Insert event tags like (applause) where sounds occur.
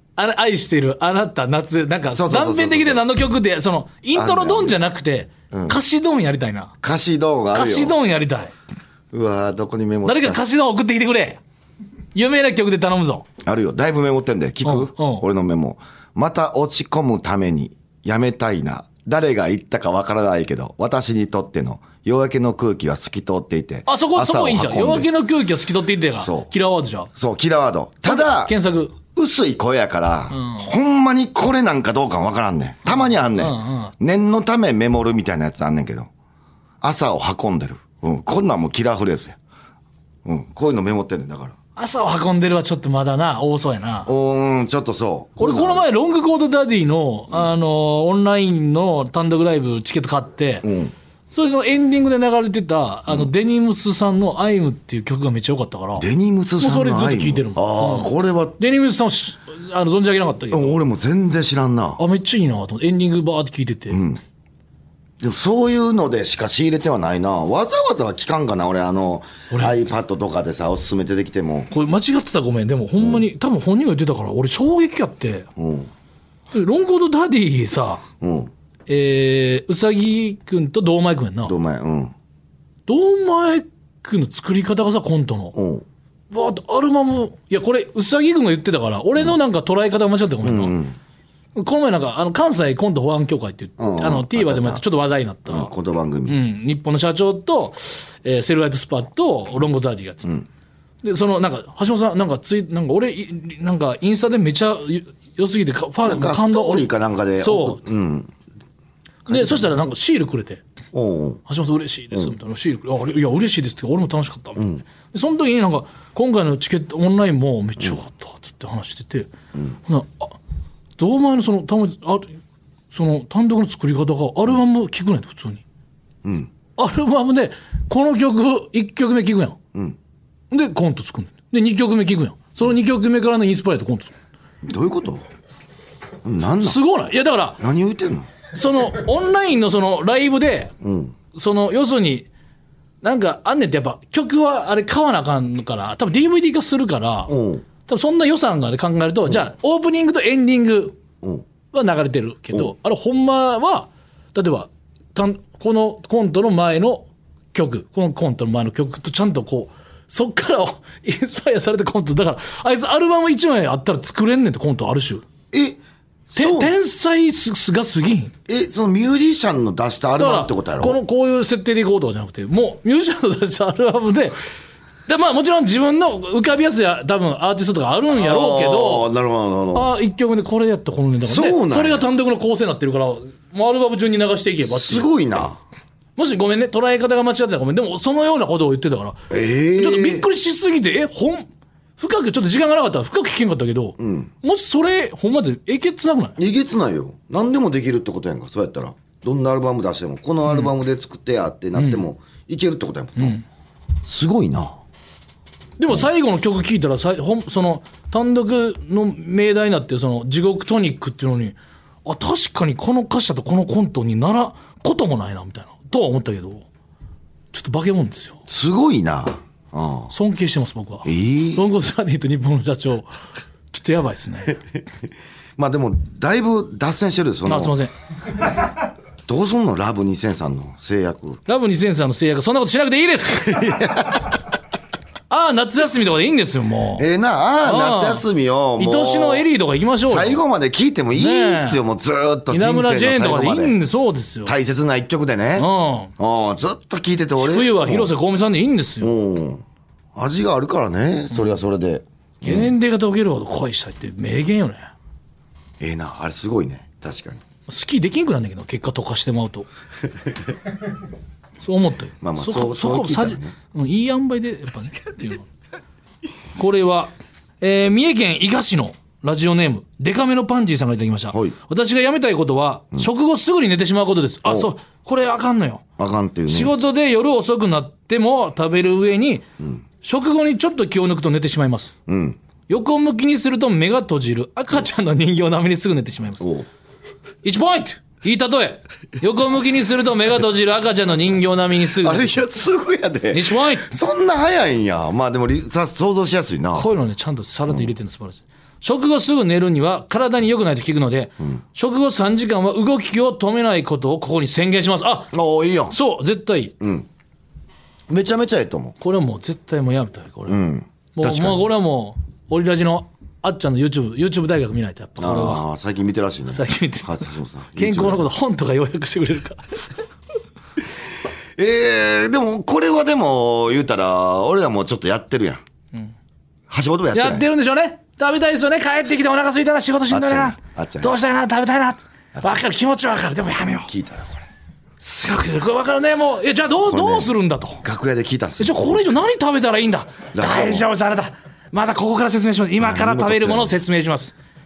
あら愛してるあなた夏なんかそうそうそ断うそう片的で何の曲でそのイントロドンじゃなくてん歌詞ドンやりたいな歌詞動画あるよ。歌詞ドンやりたいうわーどこにメモ誰か歌詞ドン送ってきてくれ有名な曲で頼むぞあるよ。だいぶメモってんだよ。聞く、うんうん俺のメモ。また落ち込むために、やめたいな。誰が言ったかわからないけど、私にとっての夜明けの空気は透き通っていて。あそこそ朝をこいいんじゃん夜運明でけの空気を透き取っていってがそうキラーワードじゃんそう、キラーワード。ただ、検索薄い声やから、ほんまにこれなんかどうかわからんねん。たまにあんねん,、うんうん念のためメモるみたいなやつあんねんけど。朝を運んでる。うん。こんなんもうキラーフレーズや。うん。こういうのメモってんねんだから。朝を運んでるはちょっとまだな多そうやなうーん、ちょっとそう。俺この前ロングコートダディの、あのオンラインの単独ライブチケット買って、んそれのエンディングで流れてたあの、デニムスさんの「アイムっていう曲がめっちゃ良かったからデニムスさんのもうそれずっと聞いてるもんああ、これは、デニムスさんをしあの存じ上げなかったけど、俺も全然知らんな。あめっちゃいいなと思ってエンディングバーって聞いてて、でもそういうのでしか仕入れてはないな。わざわざは聞かんかな、俺、あの、iPad とかでさ、おすすめ出てきても。これ間違ってたらごめんでもほんまに、多分本人が言ってたから俺衝撃やってうん。でロングコートダディさうん。えー、うさぎくんと堂前くんやんなどう前、うん。堂前くんの作り方がさコントの、うん。わーっとアルバムいやこれうさぎ君が言ってたから俺のなんか捉え方が間違ってごめんな、この前なんかあの関西コント保安協会って言って、うんあの TVer でもやってちょっと話題になった、うん、この番組。うん、日本の社長と、えーセルライトスパとロンゴダーディがやってた、でそのなんか橋本さんなんかツイなんか俺いなんかインスタでめちゃよ良すぎてかフなァンんか、がス感ト動ーリーかなんかで。。そううん。でそしたらなんかシールくれておう橋本さん嬉しいですみたいな、シールああれいや嬉しいですって俺も楽しかったみたいな、でその時になんか今回のチケットオンラインもめっちゃ良かったっつって話してて、ほなあ堂前のそのたまあその単独の作り方がアルバム聴くねんて普通に、アルバムでこの曲1曲目聴くやん、でコント作んねんで2曲目聴くやんその2曲目からのインスパイアとコント作るどういうことなんなんすごいないいやだから何言うてんのそのオンラインのそのライブで、その要するになんかあんねんってやっぱ曲はあれ買わなあかんから多分 DVD 化するからうん多分そんな予算が、ね、考えると、じゃあオープニングとエンディングうんは流れてるけど、あれほんまは例えばたんこのコントの前の曲このコントの前の曲とちゃんとこうそっから (laughs) インスパイアされたコントだからあいつアルバム1枚あったら作れんねんってコントある種えてそう天才すすがすぎんえそのミュージシャンの出したアルだバムかってことやらろこのこういう設定でいこうとかじゃなくてもうミュージシャンの出したアルバムででまあもちろん自分の浮かびやすい多分アーティストとかあるんやろうけあどーなるほどなるほどああ1曲目でこれやったこのネタがそうなんやでそれが単独の構成になってるからもうアルバム順に流していけばっていすうごいなもしごめんね捉え方が間違ってたらごめんでもそのようなことを言ってたから、ええちょっとびっくりしすぎてえほん深くちょっと時間がなかったら深く聞けんかったけど、もしそれほんまでえけつなくないえげつないよ何でもできるってことやんかそうやったらどんなアルバム出してもこのアルバムで作ってやってなっても、いけるってことやもんな、すごいなでも最後の曲聴いたらさいほんその単独の命題になってその地獄トニックっていうのにあ確かにこの歌詞だとこのコントにならこともないなみたいなとは思ったけどちょっと化け物ですよすごいなああ尊敬してます僕はええロングスラディと日本の社長ちょっとやばい (laughs) ですねまあでもだいぶ脱線してるよそのあすいませんどうすんのラブ2003の制約ラブ2000さんの制約そんなことしなくていいです (laughs) ああ夏休みとかでいいんですよもうええなああああ夏休みをもう愛しのエリーとか行きましょうよ最後まで聞いてもいいっすよ、ねえもうずーっと人稲生の村ジェー最ンと後かでいまいでんでそうですよ、大切な一曲でね、うんああずっと聞いてて俺冬は広瀬香美さんでいいんですよ。うん味があるからねそれはそれで、ゲレンデが溶けるほど恋したいって名言よね。ええなあれすごいね確かにスキーできんくなんだけど、結果溶かしてまうと。そう思ったよ。まあまあそこ、そそうこ、そう聞いたさらじね、うん、いい塩梅で、やっぱね、っていうのこれは、えー三重県伊賀市のラジオネーム、デカめのパンジーさんがいただきました。はい私がやめたいことは、食後すぐに寝てしまうことです。あ、おそう、これあかんのよ。あかんっていうね仕事で夜遅くなっても食べる上に、食後にちょっと気を抜くと寝てしまいます。うん横向きにすると目が閉じる赤ちゃんの人形並みにすぐ寝てしまいますおう1ポイントいい例え横向きにすると目が閉じる赤ちゃんの人形並みにすぐあ寝れいてやしますごいやで1ポイントそんな早いんやまあでもりさ想像しやすいなこういうのねちゃんとさらっと入れてるの素晴らしい、食後すぐ寝るには体に良くないと聞くので、食後3時間は動きを止めないことをここに宣言しますあおういいやんそう絶対いいめちゃめちゃええと思これはもう絶対もうやめたいこれ、ううんも確うかにもうこれはもうオリラジのあっちゃんの YouTubeYouTube 大学見ないとやっぱこれはああ最近見てるらしいね最近見てるはい橋本さん健康のことと本とか要約してくれるからええでもこれはでも言うたら俺らもちょっとやってるやん、橋本も (laughs) やってないやってるんでしょうね。食べたいですよね。帰ってきてお腹空いたら仕事しんどいなあっちゃんねあっちゃんね。どうしたいな、食べたいな。わかる、気持ちはわかる。でもやめよう。聞いたよこれすごく、これわかるね。もう、え、じゃあどう、れねどうするんだと。楽屋で聞いたんすえよじゃあこれ以上何食べたらいいんだ。落語大丈夫です、あなた。まだここから説明します。今から食べるものを説明します。